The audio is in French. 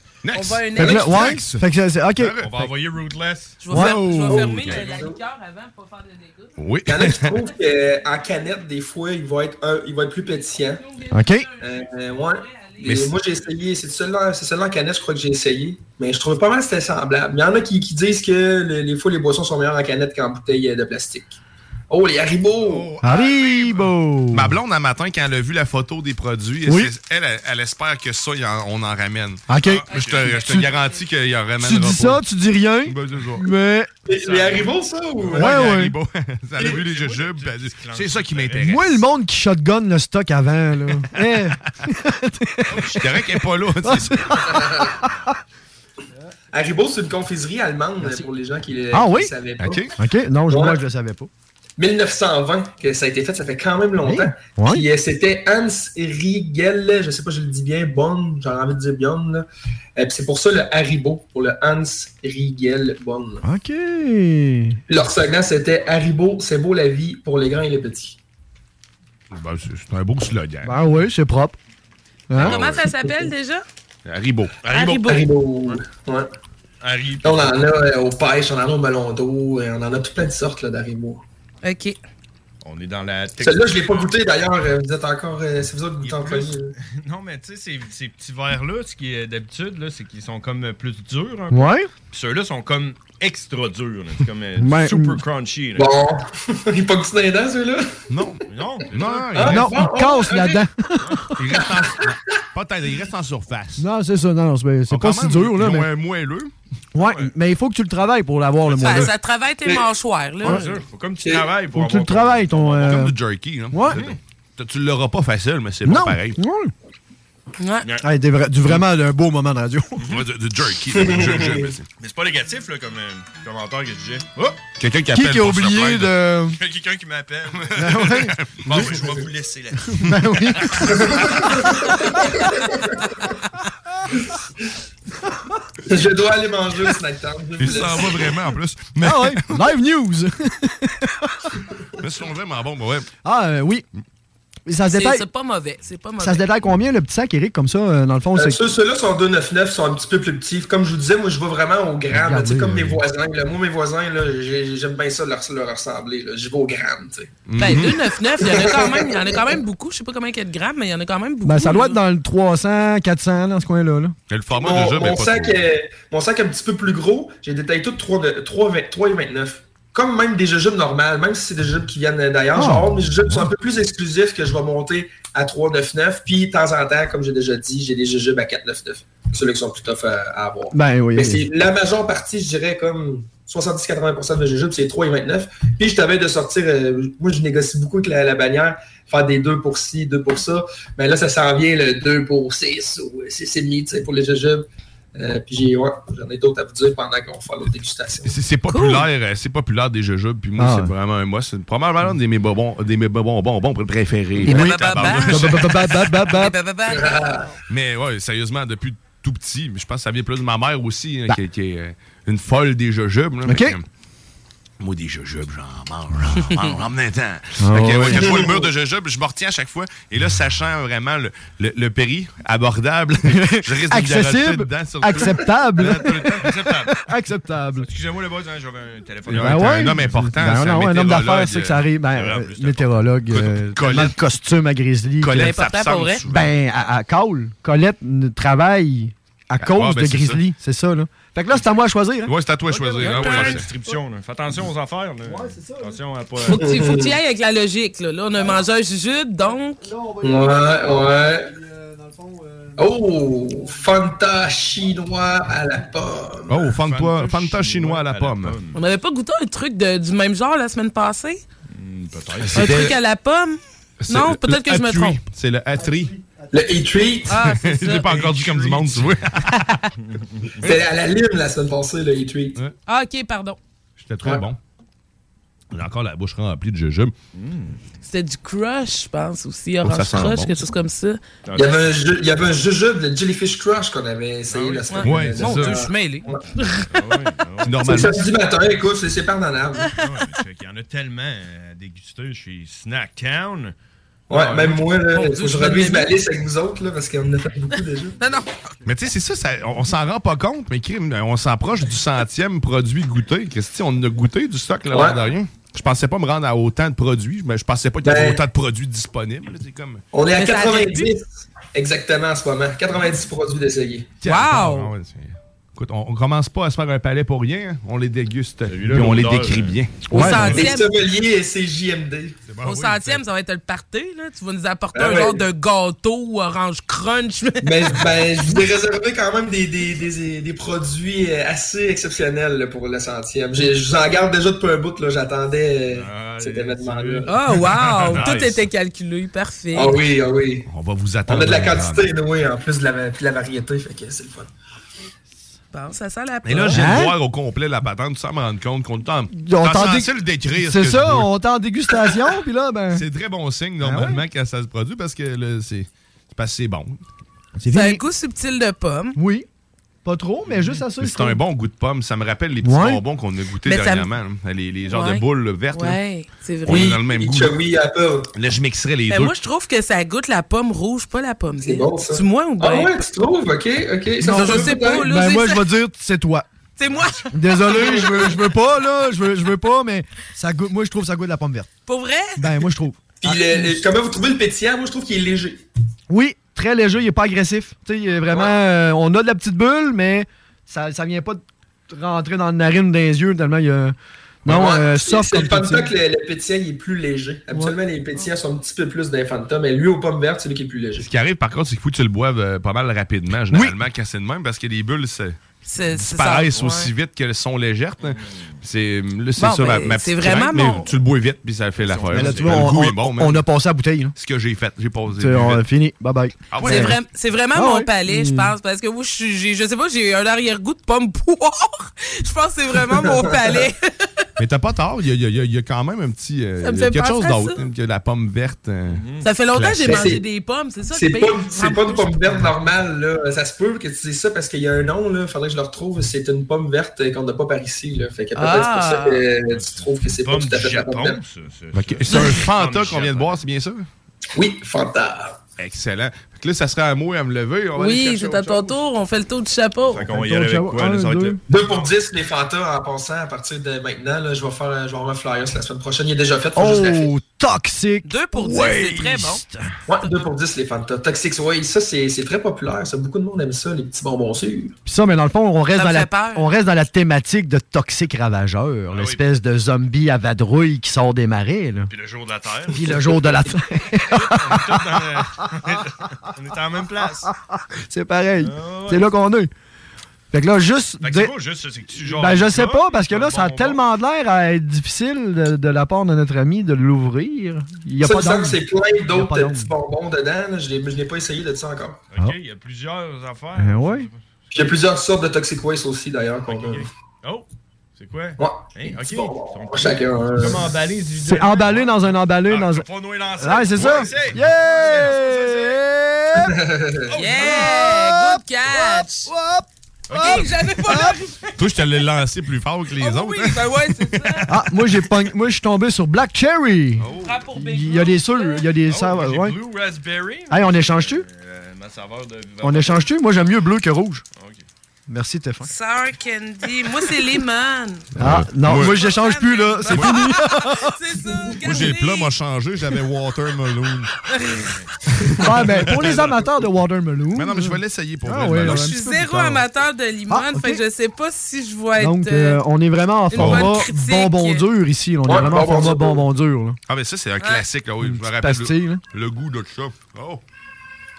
Next. On va à Fait un que là, autre. ouais, fait que c'est- c'est- ok. On va envoyer Rootless. Je vais, fer- je vais Wow. fermer Ok. le- la liqueur avant pour faire des dégâts. Oui. Il y en a qui trouvent qu'en canette, des fois, il va être, un- il va être plus pétillant. OK. Euh, euh, ouais. Et Mais c'est- moi, j'ai essayé, c'est seulement, c'est seulement en canette, je crois que j'ai essayé. Mais je trouvais pas mal que c'était semblable. Il y en a qui, qui disent que le- les fois, les boissons sont meilleures en canette qu'en bouteille euh, de plastique. Oh, les haribots! Haribo! Ma blonde, un matin, quand elle a vu la photo des produits, Oui. c'est- elle, elle, elle espère que ça, il en- on en ramène. OK. Ah, je te, je te Tu- garantis qu'il y en ramènera Tu dis ça, pas. Ben, tu dis rien. Mais. Les, les haribots, ça? Ou... Ouais, Ouais, ouais. Haribo. Elle a vu les jujubes. puis elle dit, C'est ça qui m'intéresse. Moi, le monde qui shotgun le stock avant, là. Eh. Je suis correct qu'elle n'est pas là. tu sais. Haribo, c'est une confiserie allemande euh, pour les gens qui le Ah qui oui? le savaient pas. OK, non, je, Ouais. moi, je le savais pas. 1920 que ça a été fait, ça fait quand même longtemps. Ouais. Puis, euh, c'était Hans Riegel, je sais pas, je le dis bien, Bonn, j'en ai envie de dire Bjorn. là. Euh, puis c'est pour ça le Haribo, pour le Hans Riegel Bonn. OK. Hey, Leur slogan, c'était Haribo, c'est beau la vie pour les grands et les petits. Ben, c'est c'est un beau slogan. Ben oui, c'est propre. Hein? Comment ça s'appelle déjà? Haribo. Haribo. Haribo. Ouais. Haribo. Là, on en a euh, aux pêches, on en a au melon d'eau, et on en a toutes plein de sortes là, d'Haribo. OK. On est dans la Celle-là, je l'ai pas goûté d'ailleurs, euh, vous êtes encore, euh, c'est vous autres qui goûtez en plus- premier, là. Non, mais tu sais, ces, ces petits verres-là, ce qui est d'habitude, là, c'est qu'ils sont comme euh, plus durs. Un Ouais. Puis ceux-là sont comme extra durs. là. C'est comme euh, Ouais. super crunchy. là. Bon, il est pas goûté dans les dents, celui-là. Non, non. Non, Ah, non, bon, il casse ok. la dent. Il reste en, pas tant- il reste en surface. Non, c'est ça, non, non, c'est c'est Bon, pas quand si même, dur, là. ils ont Mais... un moelleux. Ouais, mais il faut que tu le travailles pour l'avoir, le Ça, moelleux. ça travaille tes mâchoires, là. Ouais, Faut comme tu travailles Faut que tu le travailles, ton. C'est euh, Comme du jerky, hein. là. Ouais. Tu l'auras pas facile, mais c'est bon Non. pareil. Ouais. Hey, des vra- du vraiment un beau moment de radio. Ouais, Du, du jerky, là, du jujube, là, c'est- Mais c'est pas négatif, là, comme euh, commentaire que je disais. Oh! Quelqu'un qui Qui appelle qui a pour se oublié plaindre. de- Quelqu'un qui m'appelle. Ben ouais. Bon, ben, je vais vous laisser là. Ben oui. Je dois aller manger au snack time. Je vous Il laisse. s'en va vraiment, en plus. Mais, Ah ouais, live news. mais ils sont vraiment bons, bah ouais. Ah euh, oui. Mais Ça se C'est détaille. c'est pas mauvais. C'est pas mauvais. Ça se détaille combien le petit sac, Eric, comme ça, euh, dans le fond, Euh, c'est. ceux- Ceux-là sont 299, sont un petit peu plus petits. Comme je vous disais, moi, je vais vraiment au gramme. là, Tu sais, comme euh. mes voisins. là. Moi, mes voisins, là, j'ai- j'aime bien ça de leur, leur ressembler. là. Je vais au gramme, tu sais. Ben, 2,99, il y, en a quand même, il y en a quand même beaucoup. Je sais pas combien il y a de grammes, mais il y en a quand même beaucoup. Ben, ça doit là. être dans le 300, 400, dans ce coin-là. Là. Le format Mon, de jeu, mais mon pas sac trop. est, mon sac est un petit peu plus gros. J'ai détaillé tout 3,29. Comme même des jujubes normales, même si c'est des jujubes qui viennent d'ailleurs. Ah. Genre, mes jujubes sont un peu plus exclusifs que je vais monter à 3,99. Puis, de temps en temps, comme j'ai déjà dit, j'ai des jujubes à 4,99. Ceux-là qui sont plus tough à, à avoir. Ben oui. Mais oui. c'est la majeure partie, je dirais, comme 70-80% de jujubes, c'est 3,29. Puis je t'avais de sortir, euh, moi je négocie beaucoup avec la, la bannière, faire des 2 pour Ben euh, ci, 2 pour ça. Mais là, ça s'en vient le 2 pour 6 ou 6,5 tu sais, pour les jujubes. Euh, puis j'ai- ouais, j'en ai d'autres à vous dire pendant qu'on va faire l'autre dégustation. C'est c'est populaire, euh, c'est populaire des jujubes. Puis moi, Ah, c'est ouais. vraiment un- moi, c'est probablement un des mes bonbons, des mes bonbons, bonbons préférés. Et bah, Oui, bababa. tabarnouche. bah, Bababa. bah. Mais ouais, sérieusement, depuis tout petit, je pense que ça vient plus de ma mère aussi, hein, qui, qui est euh, une folle des jujubes. là, OK. fait que, euh, moi, des jujubes, j'en mange, j'en mange, en même temps. Ah, Fait que, ouais. ouais, quand je vois le mur de jujubes, je me retiens à chaque fois. Et là, sachant vraiment le, le, le prix abordable, je risque de me garocher Accessible, dedans. surtout. Euh, acceptable. acceptable. Excusez-moi, le boss, hein, j'avais un téléphone. Il y a un- un homme important, Eh Ben c'est un non, un homme météorologue, d'affaires, c'est que ça arrive. Ben, euh, euh, météorologue, euh, Colette. tellement de costume à Grizzly. Colette que- C'est important s'absente pour vrai. souvent. Ben, à, à Cole. Colette ne travaille à cause ah, ben, de c'est Grizzly. C'est ça, là. Fait que là, c'est à moi à choisir. hein. Ouais, c'est à toi de choisir. hein, ouais. Distribution, là. Fais attention aux affaires. Là. Ouais, c'est ça. Attention à pas. Faut que tu faut que tu y ailles avec la logique. Là, Là, on a mangé un jujube, donc. Ouais, ouais. Euh, Oh, Fanta chinois à la pomme. Oh, Fanta, Fanta chinois à la pomme. On n'avait pas goûté un truc de- du même genre la semaine passée? Un C'était- truc à la pomme? c'est Non, le- peut-être que le je me atri. trompe. C'est le atri. Le E-Treat. Ah, c'est ça. Je l'ai pas encore dit comme du monde, tu vois. C'était à la lime la semaine passée, le E-Treat. Ah, ok, pardon. C'était trop bon. J'ai encore la bouche remplie de jujube. C'était du crush, je pense, aussi. Oh, Orange ça sent crush, bon. quelque chose comme ça. Il y, avait un ju- il y avait un jujube, le Jellyfish Crush qu'on avait essayé la semaine Ah Ouais, c'est Mon ça. Dieu, je suis mêlé. C'est le Normalement. samedi matin, écoute, c'est c'est pardonnable. Il y en a tellement à déguster chez Snacktown. Ouais, même moi, là, Mon faut Dieu, que je je revise l'ai ma aimé. liste avec vous autres, là, parce qu'on en a fait beaucoup déjà. Non, non. Mais tu sais, c'est ça, ça- on, on s'en rend pas compte, mais crime, on s'approche du centième produit goûté. Christy, on en a goûté du stock là, Ouais. l'an dernier. Je pensais pas me rendre à autant de produits, mais je pensais pas qu'il y avait Ben- autant de produits disponibles. là, C'est comme. On est à Mais ça aurait pu. 90 exactement en ce moment. 90 produits d'essayer. Ah ouais, c'est- Écoute, on, on commence pas à se faire un palais pour rien. hein. On les déguste, puis on les l'odeur, décrit euh, bien. Au Ouais, centième. Les sommeliers et CJMD. Au centième, ça va être le party, là. Tu vas nous apporter Ah un ouais. genre de gâteau orange crunch. Mais ben, je vous ai réservé quand même des, des, des, des produits euh, assez exceptionnels là, pour le centième. J'ai- Je vous en garde déjà depuis un bout, là. j'attendais euh, Ah, cet événement-là. Oh, wow! Tout Nice. était calculé. Parfait. Ah oui, ah oui. On va vous On attendre. a de la madame. quantité, oui, en plus de la, puis de la variété, fait que c'est le fun. Bon, ça sent la Mais là, Hein? pomme. j'ai le voir au complet la patente sans me rendre compte qu'on est en- On t'en t'en dé- censé le décrire. ce C'est que je ça, veux. on est en dégustation, puis là, ben. C'est très bon signe normalement quand ça se produit parce que là, c'est c'est parce que c'est bon. C'est C'est un goût subtil de pomme. Oui. Pas trop, mais juste à ça. Mais je C'est trouve. un bon goût de pomme. Ça me rappelle les petits Ouais. bonbons qu'on a goûtés Mais ça me- dernièrement. là. Les, les genres de Ouais. boules là, vertes. là. Hein? Ouais, c'est vrai. On est dans le même goût. là. Là, je mixerais les Ben, deux. moi, je trouve que ça goûte la pomme rouge, pas la pomme verte. bon, ça. Tu moi ou Ah ben? ouais, tu trouves? OK, OK. Ça, Non, ça je peut sais peut-être. pas, là. Ben, c'est moi, ça. je vais dire, c'est toi. C'est moi. Désolé, je veux, je veux pas, là. Je veux, je veux pas, mais ça goûte, moi, je trouve ça goûte la pomme verte. Pour vrai? Ah. Ben, moi, je trouve. Puis le- le- comment vous trouvez le pétillant? Moi, je trouve qu'il est léger. Oui, très léger, il est pas agressif. Tu sais, il est vraiment. euh, on a de la petite bulle, mais ça, ça vient pas de rentrer dans le narine, dans les yeux, tellement il y a. Non, Ouais, euh, c'est soft c'est comme le Fanta tout que le, le pétillant il est plus léger. Habituellement, les pétillants sont un petit peu plus d'un Fanta, mais lui, aux pommes vertes, c'est lui qui est le plus léger. Ce qui arrive, par contre, c'est qu'il faut que tu le boives euh, pas mal rapidement, généralement, quand c'est de même, parce que les bulles ça- C'est- c'est disparaissent ça, ouais. aussi vite qu'elles sont légères. hein. C'est là, c'est Bon, ça, ma, ben, ma c'est petite vraiment crainte, mais mon- tu le bois vite, puis ça fait l'affaire. Mais là, Le tu vois, on, goût on- est bon, man. on a passé à bouteille, là. Ce que j'ai fait, j'ai Tu posé. sais, on a fini. Bye bye. Ah C'est vraim- c'est vraiment Ah mon ouais. palais, je Mm. pense. Parce que moi, je, suis- j'ai- je sais pas, j'ai un arrière-goût de pomme poire. Je pense que c'est vraiment mon palais. Mais t'as pas tort, il y a, il y a- il y a- il y a quand même un petit. euh, Ça me il y a fait quelque chose penser à d'autre ça. hein, que la pomme verte. euh, Ça fait longtemps que j'ai classique. mangé des pommes, c'est ça? C'est j'ai pas, payé c'est pas une pomme verte normale, là. Ça se peut que tu dises ça parce qu'il y a un nom, là. Faudrait que je le retrouve. C'est une pomme verte euh, qu'on n'a pas par ici, là. Fait que peut-être Ah. c'est pour ça que euh, tu trouves que c'est pas Pomme tout à du fait la Japon, pomme verte. ça, Fait que C'est un Fanta qu'on vient de boire, c'est bien ça? Oui, Fanta. Excellent. Fait que là, ça serait à moi à me lever. On va aller Oui, chercher c'est à ton tour, on fait le tour du chapeau. Fait qu'on va y aller avec quoi, là, ça va être le- 2 pour 10, les Fanta, en passant, à partir de maintenant, là, je vais faire, euh, je vais avoir un flyer la semaine prochaine. Il est déjà fait, faut juste la Oh, toxique. 2 pour 10, c'est très bon. Ouais, 2 pour 10, les Fanta. Toxic Way, ça, c'est c'est très populaire. Ça, beaucoup de monde aime ça, les petits bonbons sûrs. Puis ça, mais dans le fond, on reste, Ça me dans la, fait peur. on reste dans la thématique de toxique Ah ravageur, l'espèce de zombie à vadrouille qui sort des marais. Là. Puis le jour de la Terre. Puis le jour de la Terre. on, est tous dans le- hein. on est en même place. C'est pareil. C'est là qu'on est. Fait que là, juste. Ah Fait que c'est dire- quoi juste ça, c'est que tu genre. ben, je sais pas, parce que là, ça a tellement de l'air à être difficile de, de la part de notre ami de l'ouvrir. Il y a ça, pas me semble d'angle. que c'est plein Il y a pas d'autres d'angle. petits bonbons dedans. là. Je l'ai- je n'ai pas essayé de ça encore. Ok, il y a plusieurs affaires. Ben ouais. Puis il y a plusieurs sortes de toxic waste aussi, d'ailleurs, qu'on a. Oh, c'est quoi? Hein, ok. Sont- Chacun, hein. Comme emballé individuellement. C'est emballé dans un emballé Ah, dans un. Faut nous lancer. Ouais, c'est ça. Ouais, c'est- Yeah! Yeah! Good catch! Hey, j'avais pas Toi, je te l'ai lancé plus fort que les autres. hein. Ben ouais, c'est Ah, moi, j'ai pogn- moi, je suis tombé sur Black Cherry. Oh. ça. pour Big Il y a des sœurs, il y a Ah des sœurs, ouais. Blue raspberry. Hey, on échange-tu? Euh, ma saveur de. On échange-tu? Moi, j'aime mieux bleu que rouge. Merci, Stéphane. Sour candy. Moi, c'est lemon. Ah, non, Moi- moi, j'échange plus, là. C'est fini. Moi, j'ai le plat, m'a changé, j'avais watermelon. Ouais, ben, pour les amateurs de watermelon. Mais non, mais je vais l'essayer pour Ah vrai, ouais, le melon. ouais, Je suis zéro amateur de limon, fait que je sais pas si je vais être. Donc, euh, on est vraiment en une bonne format critique. bonbon dur ici. On Ouais, est vraiment en bonbon format dur. bonbon dur. là. Ah, mais ça, c'est un classique. ah oui, je me rappelle. pastille, le, là. le goût de ça. Oh.